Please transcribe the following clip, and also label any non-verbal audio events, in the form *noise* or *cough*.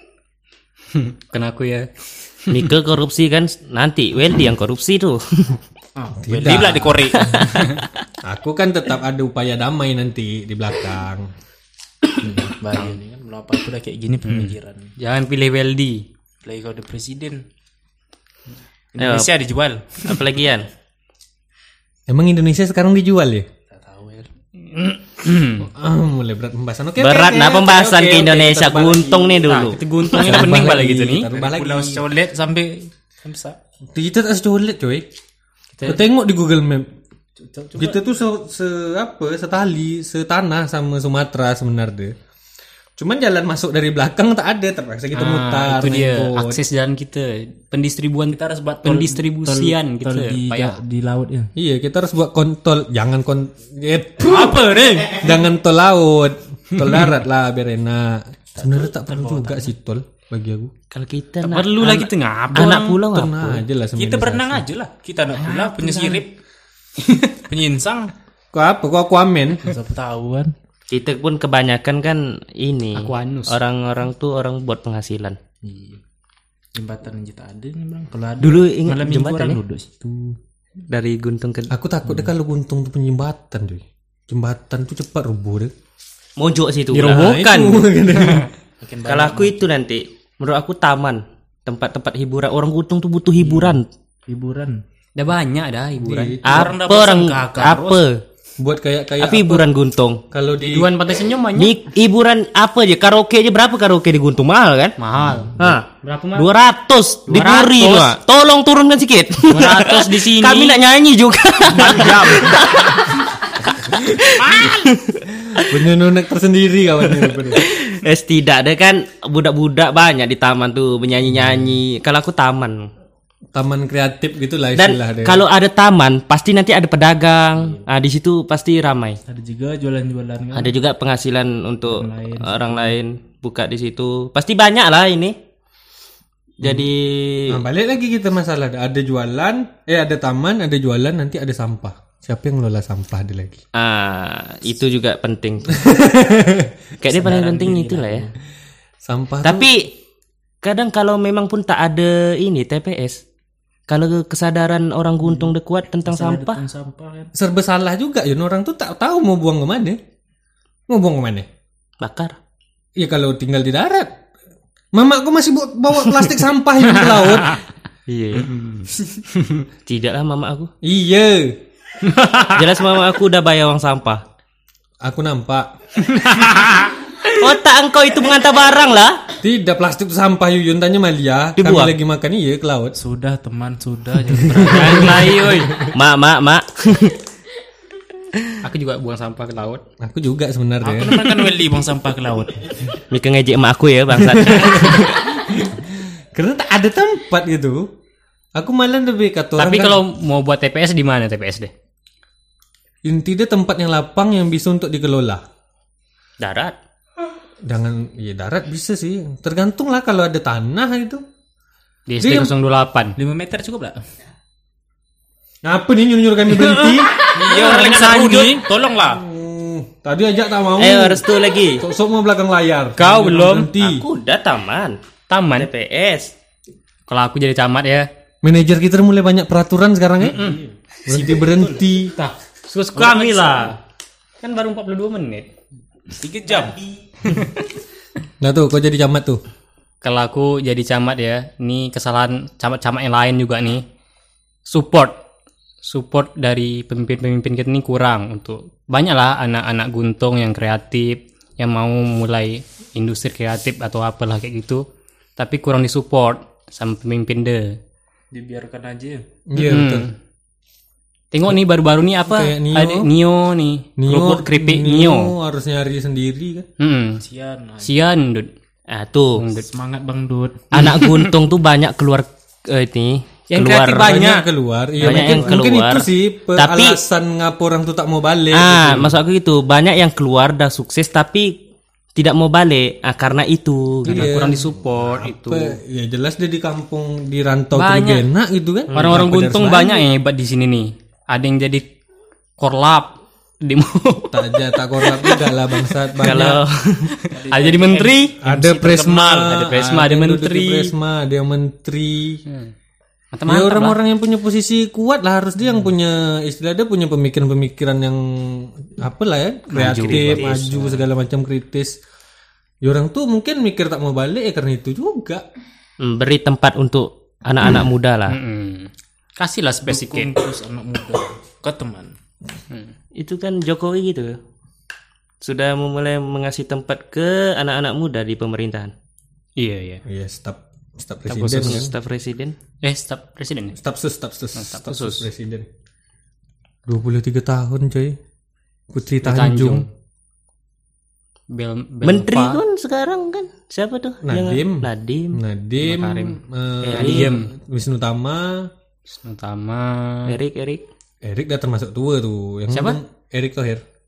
Kena aku ya. Nike korupsi kan nanti Weldy yang korupsi tuh. *laughs* Welly pula dikorek. Aku kan tetap ada upaya damai nanti di belakang. Bahaya ini kan kalau apa-apa udah kayak gini pemikiran. Jangan pilih Weldy. Lagi kau ada presiden. Indonesia dijual. Apalagi Yan? Emang Indonesia sekarang dijual ya? Tak tahu ya. Ah, mulai berat pembahasan. Oke, oke, Berat oke, nah oke, pembahasan oke, ke oke, Indonesia. kita tambah lagi. Guntung nih dulu. Itu guntung ini bening balik gitu nih. Taruh balik. Pulau Colet sampai sampai sa. Kita tak secolet coy. Kita tengok di Google Map. Kita tuh se, se- apa setali setanah sama Sumatera sebenarnya. Cuman jalan masuk dari belakang tak ada terpaksa kita mutar. Itu naik dia kot. akses jalan kita. Pendistribuan kita harus buat tol- gitu ya, pendistribusian Tol kita. di, Payah. di laut ya. Iya kita harus buat kontol jangan kon eh, Apa nih? *laughs* jangan tol laut tol darat lah biar enak. Sebenarnya tak perlu juga sih tol bagi aku. *laughs* Kalau kita nak Perlu lagi tuh ngapa? anak pulau apa? Tenang aja lah Kita sebenarnya. berenang aja lah. Kita anak pula punya *laughs* sirip. Penyinsang. Kau apa? Kau aku amin. Siapa tahu kan. Kita pun kebanyakan kan ini. Aquanus. Orang-orang tuh orang buat penghasilan. Iya. Jembatan yang kita ada nih bang. Kalau ada Dulu ingat malam minggu jembatan orang ya? duduk situ. dari Guntung ke Aku takut deh kalau Guntung tuh penjembatan cuy. Jembatan tuh cepat rubuh deh. Mojok situ. Dirobohkan. Kalau aku Nah, itu nanti menurut aku taman tempat-tempat hiburan orang Guntung tuh butuh hiburan. Hiburan. Udah banyak dah hiburan. Apa dah orang bosan kakak, apa? Buat kayak kayak Apa hiburan Guntung? kalau di Tujuan Pantai Senyum banyak. Ni hiburan apa aja? Karaoke aja berapa karaoke di Guntung mahal kan? Mahal. Hah. Berapa mahal? 200 di Puri tu, ah. Tolong turunkan sikit. 200 di sini. Kami nak nyanyi juga. benar-benar tersendiri kawan *laughs* Eh tidak ada kan budak-budak banyak di taman tuh menyanyi-nyanyi. Kalau aku taman. Taman kreatif gitulah Dan istilah deh. kalau ada taman pasti nanti ada pedagang. Ah di situ pasti ramai. Ada juga jualan-jualan kan. Ada juga penghasilan untuk Hmm. orang lain buka di situ. Pasti banyak lah ini. Jadi Hmm. Nah, balik lagi kita masalah ada ada jualan, eh ada taman, ada jualan, nanti ada sampah. Siapa yang ngelola sampah ada lagi? ah itu juga penting. *laughs* tuh. Kayaknya paling penting itulah ya. Sampah tuh Tapi kadang kalau memang pun tak ada ini TPS. Kalau kesadaran orang Guntung udah kuat Hmm. tentang sampah, Tong sampah kan. serba salah juga ya orang tuh tak tahu mau buang ke mana. Mau buang ke mana? bakar. Ya kalau tinggal di darat. Mamaku masih bu- bawa plastik sampah itu ke *laughs* laut. Iya. Tidaklah mama *laughs* aku. Iya. Jelas mama aku udah bayar uang sampah. Aku nampak. Otak engkau itu mengantar barang lah. Tidak plastik itu sampah Yuyun tanya Malia. Dibuang. Kami lagi makan iya ke laut. Sudah teman *laughs* sudah jangan berani. Jangan lari, oi. Mak, mak, mak. Aku juga buang sampah ke laut. Aku juga Aku sebenarnya. *laughs* namakan Welly buang kan sampah ke laut. Mika ngejek mak aku ya bangsat. Karena tak ada tempat gitu. Aku malah lebih kata orang Tapi kan, kalau mau buat TPS di mana TPS deh? intinya tempat yang lapang yang bisa untuk dikelola. Darat. Jangan ya darat bisa sih. Tergantung lah kalau ada tanah gitu. Di SD 028. 5 meter cukup lah. Ngapa nih nyuruh-nyuruh kami *laughs* berhenti? Iya orang sani. Tolonglah. Hmm, tadi ajak tak mau. Eh, harus tuh lagi. Sok-sok mau belakang layar. Nyuruh Kau belum. Berhenti. Aku udah taman. Taman. TPS. Kalau aku jadi camat ya. Manajer kita mulai banyak peraturan sekarang ya. Berhenti berhenti. Suka kami Ah. lah. Kan baru 42 menit. 3 jam. Nah tuh, kau jadi camat tuh. Kalau aku jadi camat ya, ini kesalahan camat-camat yang lain juga nih. Support. Support dari pemimpin-pemimpin kita ini kurang untuk banyaklah anak-anak guntung yang kreatif, yang mau mulai industri kreatif atau apalah kayak gitu, tapi kurang disupport sama pemimpin deh. Dibiarkan aja. Iya betul. Tengok nih baru-baru nih apa? Kayak Nio. Ada Nio nih. Kerupuk keripik Nio. harus nyari sendiri kan. Hmm. Sian. ay. Sian, Dut. Hmm, Ah, tuh. *laughs* Semangat Bang Dut. Anak guntung tuh banyak keluar eh, ini. Yang keluar. kreatif banyak. Banyak keluar. Iya, Banyak mungkin, yang keluar. mungkin itu sih pe- Tapi- alasan ngapa orang tuh tak mau balik. Ah, maksud aku gitu. Banyak yang keluar dah sukses tapi tidak mau balik. Ah, karena itu. gitu. Iya. Kurang disupport itu. Pe- ya jelas dia di kampung di rantau tuh Banyak. Hmm. lebih enak gitu kan. Orang-orang Kenapa dia guntung harus banyak yang hebat di sini nih. Ada yang jadi korlap *laughs* demo. balik? Tak aja tak korlap juga lah *laughs* bangsat banyak. Kalau ada jadi menteri. Ada presma, Ada presma, ada yang Ah, duduk di menteri. Hmm. presma, ada yang menteri. Ya Mantap-mantap lah. Hmm. orang-orang yang punya posisi kuat lah harus dia yang punya istilah dia punya pemikiran-pemikiran yang apa lah ya kreatif, maju segala macam kritis. Ya orang tuh mungkin mikir tak mau balik ya karena itu juga. mm, beri tempat untuk anak-anak Hmm. muda lah. Mm-mm. Kasihlah space sedikit. Terus anak muda ke teman. Itu kan Jokowi gitu. Sudah mulai mengasih tempat ke anak-anak muda di pemerintahan. Iya, iya. Ya staf staf presiden kan. Staf presiden. Eh, staf presiden ya? Staf sus, staf sus, Nah, staf sus presiden. 23 tahun coy. Putri Tanjung, Bel, Bel- Menteri Pak. kan sekarang kan siapa tuh? Nadiem. Yang- Nadiem. Nadiem, Nah, eh, Wisnu Tama, Utama. Erik Erik. Erik dah termasuk tua tuh. Yang Siapa? Erik Thohir.